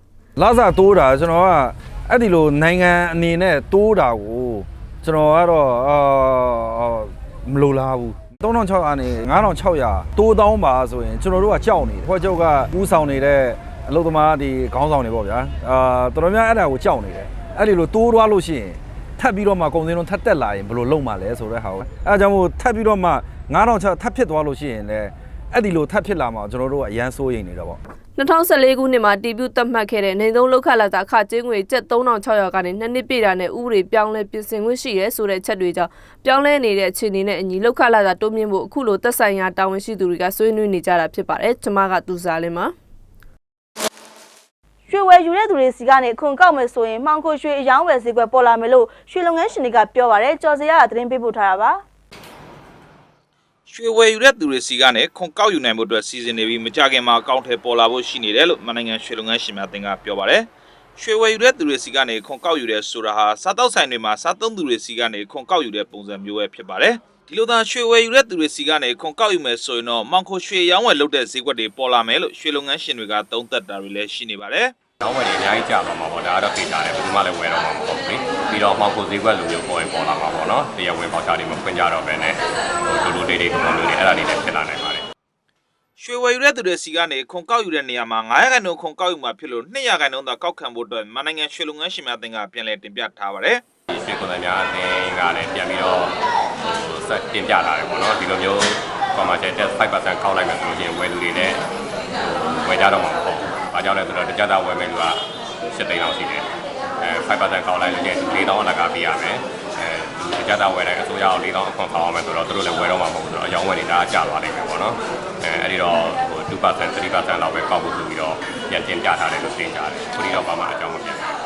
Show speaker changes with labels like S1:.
S1: လာစာတိုးတာကျွန်တော်ကအဲ့ဒီလိုနိုင်ငံအနေနဲ့တိုးတာကိုကျွန်တော်ကတော့အာမလိုလားဘူး3600အနေ9600တိုးတောင်းပါဆိုရင်ကျွန်တော်တို့ကကြောက်နေတယ်ဖွဲ့ချုပ်ကဥဆောင်နေတဲ့အလုပ်သမားဒီခေါင်းဆောင်တွေပေါ့ဗျာအာတော်တော်များအဲ့ဒါကိုကြောက်နေတယ်အဲ့ဒီလိုတိုးသွားလို့ရှိရင်ထပ်ပြီးတော့မှကုန်စည်နှုန်းထပ်တက်လာရင်ဘယ်လိုလုပ်မှလဲဆိုတဲ့ဟာကိုအဲဒါကြောင့်မို့ထပ်ပြီးတော့မှ 9600ထပ်ဖြစ်သွားလို့ရှိရင်လည်းအဲ့ဒီလိုထပ်ဖြစ်လာမှာကျွန်တော်တို့ကအရန်စိုးရိမ်နေတာပေါ့
S2: 2014ခုနှစ်မှာတီပြူသတ်မှတ်ခဲ့တဲ့နေသုံးလောက်ခလာစာအခကျင်းငွေကျပ်3600ကနေနှစ်နှစ်ပြည့်တာနဲ့ဥပဒေပြောင်းလဲပြင်ဆင်ခွင့်ရှိရဲဆိုတဲ့ချက်တွေကြောင့်ပြောင်းလဲနေတဲ့အခြေအနေနဲ့အညီလောက်ခလာစာတိုးမြင့်ဖို့အခုလိုသက်ဆိုင်ရာတာဝန်ရှိသူတွေကဆွေးနွေးနေကြတာဖြစ်ပါတယ်။ကျွန်မကသူစားလင်းပါ
S3: ရွှေဝယ်ယူတဲ့သူတွေစီကနေခွန်ကောက်မယ်ဆိုရင်မှောင်ခိုရွှေအယောင်းဝယ်ဈေးကွက်ပေါ်လာမယ်လို့ရွှေလုပ်ငန်းရှင်တွေကပြောပါတယ်ကြော်စရာကသတင်းပေးပို့ထားတာပါ
S4: ရွှေဝယ်ယူတဲ့သူတွေစီကနေခွန်ကောက်ယူနိုင်မှုအတွက်စီစဉ်နေပြီးမကြခင်မှာအကောင့်ထဲပေါ်လာဖို့ရှိနေတယ်လို့မနိုင်ငံရွှေလုပ်ငန်းရှင်များအသင်းကပြောပါတယ်။ရွှေဝယ်ယူတဲ့သူတွေစီကနေခွန်ကောက်ယူတဲ့ဆိုတာဟာစားတောက်ဆိုင်တွေမှာစားသုံးသူတွေစီကနေခွန်ကောက်ယူတဲ့ပုံစံမျိုးပဲဖြစ်ပါတယ်။ဒီလိုသာရွှေဝယ်ယူတဲ့သူတွေစီကနေခွန်ကောက်ယူမယ်ဆိုရင်တော့မောင်ခိုရွှေရောင်းဝယ်လုပ်တဲ့ဈေးကွက်တွေပေါ်လာမယ်လို့ရွှေလုပ်ငန်းရှင်တွေကသုံးသပ်တာတွေလည်းရှိနေပါတယ်။
S5: တောင်းဝယ်တွေအများကြီးကြာမှာပေါ့ဒါကတော့သိကြတယ်ဘယ်သူမှလည်းဝယ်တော့မှာမဟုတ်ဘူးလေပြီးတော့မှောင်ကိုဈေးကွက်လိုမျိုးပေါ်ရင်ပေါ်လာမှာပေါ့နော်တရားဝင်ပေါချာတွေမဖွင့်ကြတော့ပဲနဲ့ဟိုတူတူတေးတေးပုံမျိုးတွေအဲ့ဒါတွေလည်းဖြစ်လာနိုင်ပါတယ်
S4: ရွှေဝယ်ယူတဲ့သူတွေစီကနေခွန်ကောက်ယူတဲ့နေရာမှာ900ခန့်နှုန်းခွန်ကောက်ယူမှာဖြစ်လို့200ခန့်နှုန်းသာကောက်ခံဖို့အတွက်မနိုင်ငံရွှေလုပ်ငန်းရှင်များအသင်းကပြန်လည်တင်ပြထားပါတယ်
S5: ဒီရွှေကုန်သည်များအသင်းကလည်းပြန်ပြီးတော့ဟိုဆက်တင်ပြလာတယ်ပေါ့နော်ဒီလိုမျိုး commercial test 5%ကောက်လိုက်မယ်ဆိုလို့ရှိရင်ဝယ်သူတွေလည်းဟိုဝယ်ကြတော့မှာမဟုတ်ဘူး။ ဘာကြောင့်လဲဆိုတော့တကြတာဝယ်မယ်လူက7သိန်းလောက်ရှိတယ်။အဲ5%ကောက်လိုက်လို့ရှိရင်4000အလကားပေးရမယ်။အဲတကြတာဝယ်လိုက်အစိုးရအောင်4000အခွန်ဆောင်အောင်မယ်ဆိုတော့သူတို့လည်းဝယ်တော့မှာမဟုတ်ဘူးဆိုတော့အယောင်းဝယ်နေတာကျသွားနိုင်မယ်ပေါ့နော်။အဲအဲ့ဒီတော့ဟို2% 3%လောက်ပဲကောက်ဖို့ဆိုပြီးတော့ပြန်တင်ပြထားတယ်လို့သိကြတယ်။ခုဒီတော့ဘာမှအကြောင်းမပြန်ဘူး